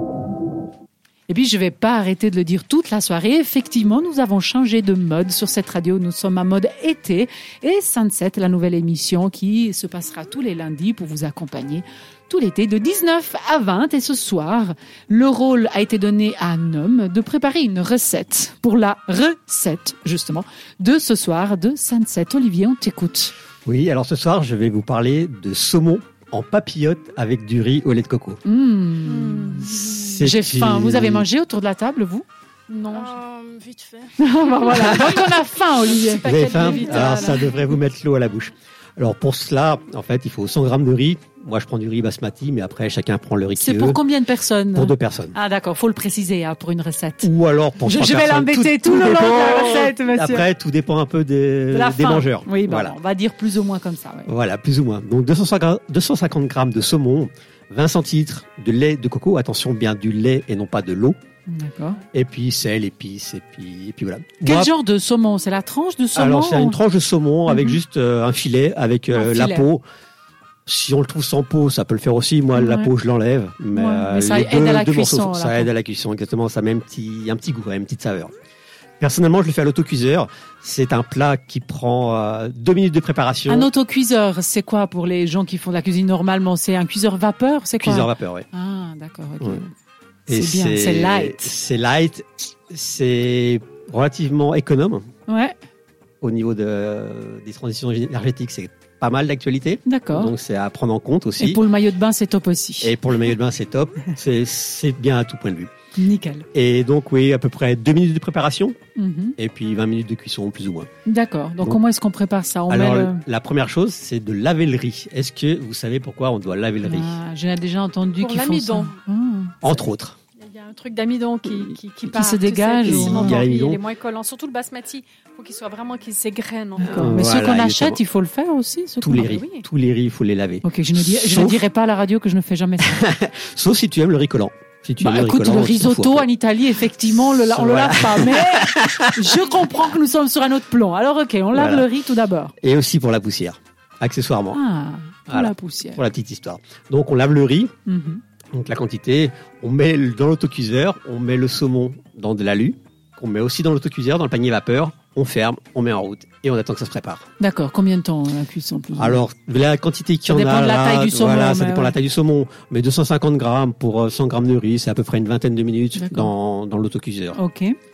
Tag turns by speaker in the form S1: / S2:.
S1: Et puis, Eh je ne vais pas arrêter de le dire toute la soirée. Effectivement, nous avons changé de mode sur cette radio. Nous sommes à mode été. Et Sunset, la nouvelle émission qui se passera tous les lundis pour vous accompagner tout l'été de 19 à 20. Et ce soir, le rôle a été donné à un homme de préparer une recette pour la recette, justement, de ce soir de Sunset. Olivier, on t'écoute.
S2: Oui, alors ce soir, je vais vous parler de saumon en papillote avec du riz au lait de coco.
S1: Mmh.
S2: C'est
S1: J'ai
S2: une-
S1: faim. Vous avez mangé autour de la table, vous
S3: Non,
S4: Euh, vite fait.
S1: Ben voilà. Donc on a faim, Olivier.
S2: Vous avez
S3: paquet de
S2: faim
S3: riz vital.
S2: Alors ça devrait vous mettre l'eau à la bouche. Alors pour cela, en fait, il faut 100 grammes de riz. Moi, je prends du riz basmati, mais après, chacun prend le riz
S1: C'est
S2: qu'il
S1: pour
S2: veut.
S1: combien de personnes
S2: Pour deux personnes.
S1: Ah d'accord, faut le préciser hein, pour une recette.
S2: Ou alors pour
S1: Je,
S2: trois
S1: je vais
S2: personnes.
S1: l'embêter tout, le long de la
S2: dépend-
S1: recette, monsieur.
S2: Après, tout dépend un peu des,
S1: De la
S2: des
S1: faim.
S2: mangeurs.
S1: Oui, ben,
S2: voilà.
S1: on va dire plus ou moins comme ça. ouais.
S2: Voilà, plus ou moins. Donc 250 gra- 250 grammes de saumon, 20 centilitres de lait de coco. Attention, bien du lait et non pas de l'eau.
S1: D'accord.
S2: Et puis sel, épices, et puis, et puis voilà.
S1: Quel
S2: Moi,
S1: genre de saumon C'est la tranche de saumon
S2: Alors c'est une tranche de saumon avec
S1: Mhm.
S2: juste euh, un filet, avec euh,
S1: Un
S2: la
S1: filet.
S2: peau. Si on le trouve sans peau, ça peut le faire aussi. Moi, la
S1: Ouais.
S2: peau, je l'enlève. Mais,
S1: Ouais,
S2: euh,
S1: mais ça
S2: les
S1: aide
S2: deux-
S1: à la
S2: deux morceaux,
S1: cuisson, la
S2: ça aide
S1: peau.
S2: à la cuisson, exactement. Ça met un petit, un petit goût, ouais, une petite saveur. Personnellement, je le fais à l'autocuiseur. C'est un plat qui prend euh, deux minutes de préparation.
S1: Un autocuiseur, c'est quoi pour les gens qui font de la cuisine normalement C'est un cuiseur vapeur, c'est quoi
S2: cuiseur vapeur, ouais.
S1: Ah d'accord. ok.
S2: Ouais. Et
S1: C'est bien, c'est light.
S2: C'est light. C'est relativement économe
S1: Ouais,
S2: au niveau de, des transitions énergétiques. C'est pas mal d'actualité.
S1: d'accord.
S2: Donc c'est à prendre en compte aussi.
S1: Et pour le maillot de bain, c'est top aussi.
S2: Et pour le maillot de bain, c'est top. C'est- C'est bien à tout point de vue.
S1: Nickel.
S2: Et donc, oui, à peu près deux minutes de préparation
S1: Mhm.
S2: et puis 20 minutes de cuisson, plus ou moins.
S1: D'accord. Donc
S2: Bon.
S1: comment est-ce qu'on prépare ça On met
S2: Alors,
S1: le-
S2: la première chose, c'est de laver le riz. Est-ce que vous savez pourquoi on doit laver le riz
S1: Ah, J'en ai déjà entendu
S3: Pour
S1: qu'ils font ça.
S3: l'amidon.
S1: Ah.
S2: Entre autres.
S3: il y a un truc d'amidon qui, qui, qui, part,
S1: Mm. se
S3: tu sais,
S1: dégage
S3: qui
S1: ou-
S3: cimente
S2: Il y a
S3: en riz,
S2: l'amidon.
S3: Il est moins collant. Surtout le basmati. Il faut qu'il soit vraiment qu'il s'égrène. En fait.
S1: D'accord. Mais
S2: Voilà,
S1: ceux qu'on
S2: il est
S1: achète,
S2: bon.
S1: il faut le faire aussi. ceux
S2: Tous
S1: qu'on-
S2: les
S3: Ah,
S2: riz.
S3: oui.
S2: Tous les riz, il faut les laver.
S1: Ok, je ne, dis- je
S2: Sauf-
S1: ne dirai pas à la radio que je ne fais jamais ça.
S2: Sauf si tu aimes le riz collant. Si tu
S1: Bah,
S2: aimes riz
S1: écoute,
S2: collant,
S1: le
S2: on s'en fout
S1: risotto
S2: un
S1: en Italie, effectivement, on le, la- on le
S2: Voilà.
S1: lave pas. Mais je comprends que nous sommes sur un autre plan. Alors, ok, on lave
S2: Voilà.
S1: le riz tout d'abord.
S2: peu. Et aussi pour la poussière, accessoirement,
S1: Ah, pour
S2: Voilà.
S1: la poussière.
S2: pour la petite histoire. Donc, on lave le riz,
S1: Mhm.
S2: donc la quantité. On met le- dans l'autocuiseur, on met le saumon dans de l'alu, qu'on met aussi dans l'autocuiseur, dans le panier vapeur. On ferme, on met en route et on attend que ça se prépare.
S1: D'accord, combien de temps euh, la cuisson plus ou moins
S2: Alors, la quantité qu'il y
S1: Ça
S2: en a.
S1: dépend de la
S2: là,
S1: taille du saumon,
S2: Voilà, ça
S1: mais
S2: dépend de
S1: ouais.
S2: la taille du saumon. Mais 250 grammes pour euh, 100 grammes de riz, c'est à peu près une vingtaine de minutes
S1: D'accord.
S2: dans, dans l'autocuiseur.
S1: Ok.